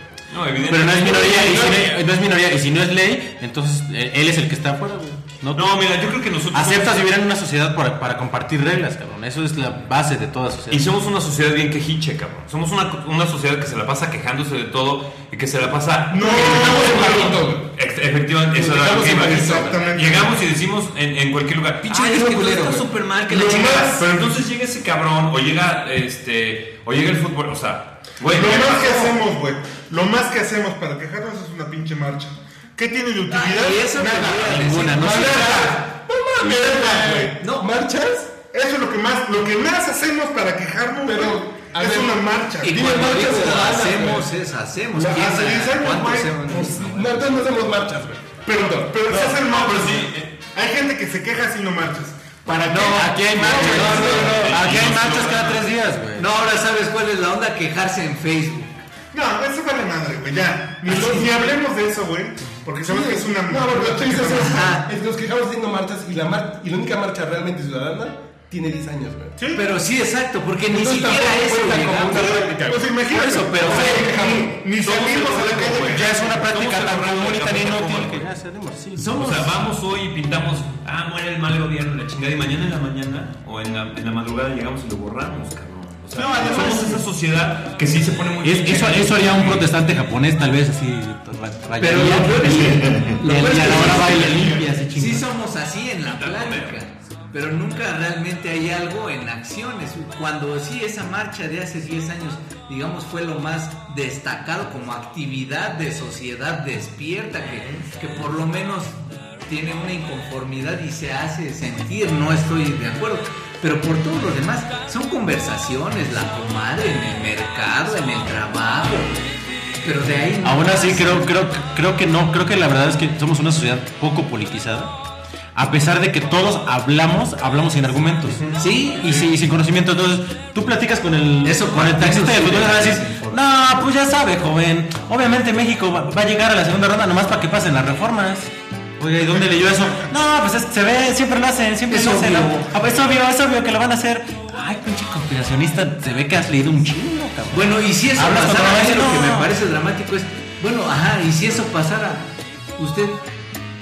No, Pero no evidentemente. es minoría, y si no, no es minoría, y si no es ley, entonces eh, él es eh, el que está afuera, güey. No, No, mira, yo creo que nosotros. aceptas somos- vivir en una sociedad para, para compartir reglas, cabrón. Eso es la base de toda sociedad. Y somos una sociedad bien quejiche, cabrón. Somos una, una sociedad que se la pasa quejándose de todo y que se la pasa. No, que estamos en no, Barrito, no. güey. Ex- Efectivamente, eso era lo Estamos que en iba. Barrito, exactamente. Ah, Llegamos y decimos en, en cualquier lugar: Pinche "Ay, es negro que todo culero, está güey". súper mal, que la Lo chingada. más- Pero entonces llega ese cabrón, o llega este. O llega el fútbol, o sea. Güey, Lo ¿qué más que pasó? hacemos, güey. Lo más que hacemos para quejarnos es una pinche marcha. ¿Qué tiene de utilidad? Ay, eso te voy a Nada. decir. Ninguna, no sé. Nada. No mames, güey. No, marchas. Eso es lo que más, lo que más hacemos para quejarnos, Pero, güey, a es ver, una marcha. Y Dime, cuando ¿cuántas digo rebanadas, hacemos es hacemos. La- ¿Quién hace sabe 10 años, cuántos güey, hacemos? pues, No, No, entonces no hacemos marchas, güey. Perdón, pero no, es no, hermano. pero sí, eh. Hay gente que se queja si no marchas. Para No, aquí hay marchas. Aquí hay marchas cada tres días, güey. No, ahora sabes cuál es la onda, quejarse en Facebook. No, eso vale madre, güey, ya. Ni, lo- ni hablemos de eso, güey. Porque sabemos que es una No, marcha. porque lo que dices Ajá. es, es que nos quejamos haciendo marchas y la, mar- y la única marcha realmente ciudadana tiene 10 años, güey. ¿Sí? Pero sí, exacto, porque ni Entonces, siquiera tampoco eso cuenta Pues como llegamos. una Pues imagínate. Por eso, pero o sea, sí, ni, ni salimos a la calle. Ya es una práctica tan común y tan inútil. que- O sea, vamos hoy y pintamos, ah, muere el mal gobierno, la chingada, y mañana en la mañana o en la, en la madrugada llegamos y lo borramos, cabrón. O sea, No, además- somos esa sociedad que sí se pone muy... Es- eso, pinche. eso haría un protestante japonés, tal vez así. ra- rayaría. Pero lo peor es que- Y lo peor es a que la hora sí- baila limpias y Sí chingas. somos así en la plática, pero nunca realmente hay algo en acciones. Cuando sí esa marcha de hace 10 años, digamos, fue lo más destacado como actividad de sociedad despierta, que, que por lo menos tiene una inconformidad y se hace sentir, no estoy de acuerdo. Pero por todo lo demás, son conversaciones, la comadre en el mercado, en el trabajo. Pero de ahí... no Aún así, pasa. creo, creo, creo que no. Creo que la verdad es que somos una sociedad poco politizada. A pesar de que todos hablamos, hablamos sin argumentos. Sí, Y, sin- y sin conocimiento, entonces tú platicas con el, Eso, con el taxista eso de sí, fútbol y vas a sí, decir, sí, no, pues ya sabe, joven, obviamente México va, va a llegar a la segunda ronda nomás para que pasen las reformas. Oiga, ¿y dónde leyó eso? No, pues es que se ve, siempre lo hacen, siempre Es lo hacen. obvio. Ah, pues Es obvio, es obvio que lo van a hacer. Ay, pinche conspiracionista, se ve que has leído un chingo, cabrón. Bueno, y si eso Hablas con pasara, Rafael, a mí lo que no. me parece dramático es, bueno, ajá, y si eso pasara, usted,